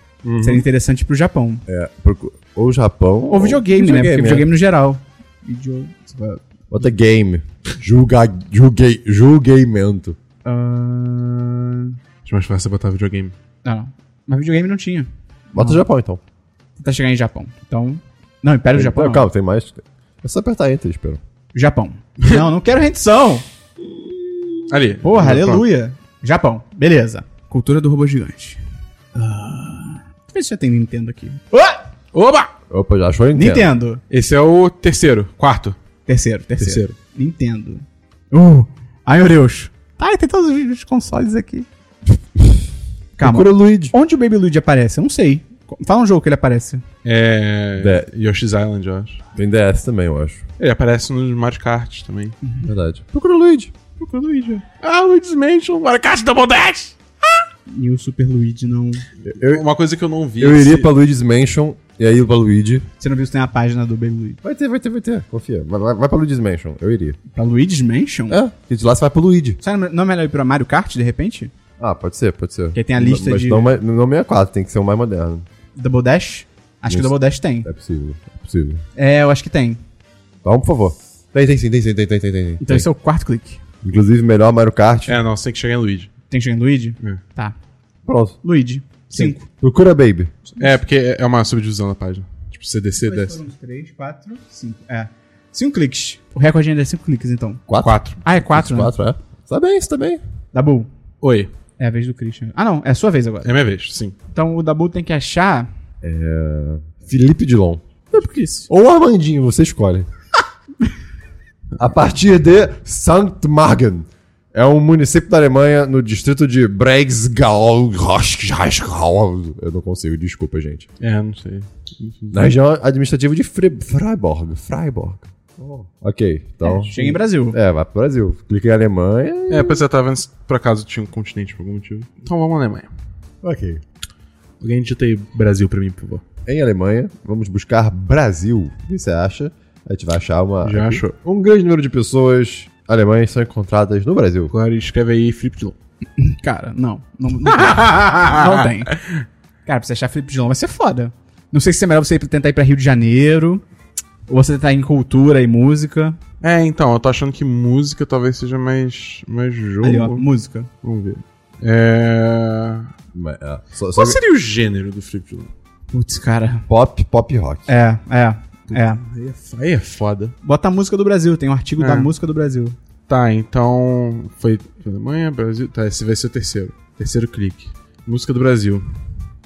Seria interessante ir pro Japão. Uhum. É, procu- ou Japão... Ou videogame, né? Porque é. videogame no geral. Video... Bota game. Julga, julgue, julgamento. Ah, Acho mais fácil botar videogame. Não, não. Mas videogame não tinha. Bota Ah. Japão, então. Tentar chegar em Japão. Então. Não, Império do Japão. Não, não. calma, tem mais. É só apertar Enter, espero. Japão. Não, não quero rendição. Ali. Porra, Pronto. aleluia. Japão. Beleza. Cultura do robô gigante. Ah, Deixa eu ver se já tem Nintendo aqui. Ah! Oba! Opa, já achou Nintendo. Nintendo. Esse é o terceiro. Quarto. Terceiro, terceiro. Terceiro. Nintendo. Uh! Ai, meu Deus. Ai, tem todos os consoles aqui. Calma. Procura Luigi. Onde o Baby Luigi aparece? Eu não sei. Fala um jogo que ele aparece. É. É. Yoshi's Island, eu acho. Tem DS também, eu acho. Ele aparece nos Mario Kart também. Verdade. Procura Luigi. Procura o Luigi. Ah, Luigi's Mansion. Mario Kart Double Dash! E o Super Luigi não. Eu- Uma coisa que eu não vi. Eu esse- iria pra Luigi's Mansion e aí pra Luigi. Você não viu se tem a página do Baby Luigi? Vai ter, vai ter, vai ter. Confia. Vai, vai, vai pra Luigi's Mansion. Eu iria. Pra Luigi's Mansion? É, e de lá você vai pro Luigi. Sabe, não é melhor ir pra Mario Kart, de repente? Ah, pode ser, pode ser. Porque tem a lista mas de- Não, mas não 64, tem que ser o mais moderno. Double Dash? Acho que Isso. Double Dash tem. É possível, é possível. É, eu acho que tem. Então, por favor. Tem, tem sim, tem sim, tem, tem, tem, tem. Então tem. esse é o quarto clique. Inclusive, melhor Mario Kart. É, não, você tem que chegar em Luigi. Tem que chegar em Luigi? É. Tá. Pronto. Luigi. Cinco. Procura Baby. É, porque é uma subdivisão da página. Tipo, CDC desce. três, quatro, cinco. É. Cinco cliques. O recorde ainda é cinco cliques, então. Quatro. Quatro. Ah, é quatro, né? Quatro, é. Tá bem, isso tá bem. Dabu. Oi. É a vez do Christian. Ah, não. É a sua vez agora. É minha vez, sim. Então o Dabu tem que achar... Felipe Dilon. É porque isso. Ou Armandinho, você escolhe. A partir de Sankt Margen. É um município da Alemanha no distrito de Breisgau. Eu não consigo, desculpa, gente. É, não sei. Na região administrativa de Fre- Freiburg. Freiburg. Ok, então. Chega em Brasil. É, vai pro Brasil. Clica em Alemanha. É, pois eu tava vendo se por acaso tinha um continente por algum motivo. Então vamos à Alemanha. Ok. Alguém digita aí Brasil pra mim, por favor. Em Alemanha, vamos buscar Brasil. O que você acha? A gente vai achar uma. Já achou. Um grande número de pessoas alemães são encontradas no Brasil. Agora escreve aí Felipe Dilon. Cara, não. Não, não tem. Não tem. Cara, pra você achar Felipe Dilon vai ser foda. Não sei se é melhor você ir pra- tentar ir pra Rio de Janeiro... Ou você tentar ir em cultura e música. É, então, eu tô achando que música talvez seja mais, mais jogo. Ali, ó. Música. Vamos ver. É... Mas, é, só- só- Qual seria o gênero do Felipe Dilon? Putz, cara. Pop, pop rock. É, é, é. Aí é, f- aí é foda. Bota a música do Brasil, tem um artigo É. da música do Brasil. Tá, então foi Alemanha, Brasil. Tá, esse vai ser o terceiro. Terceiro clique. Música do Brasil.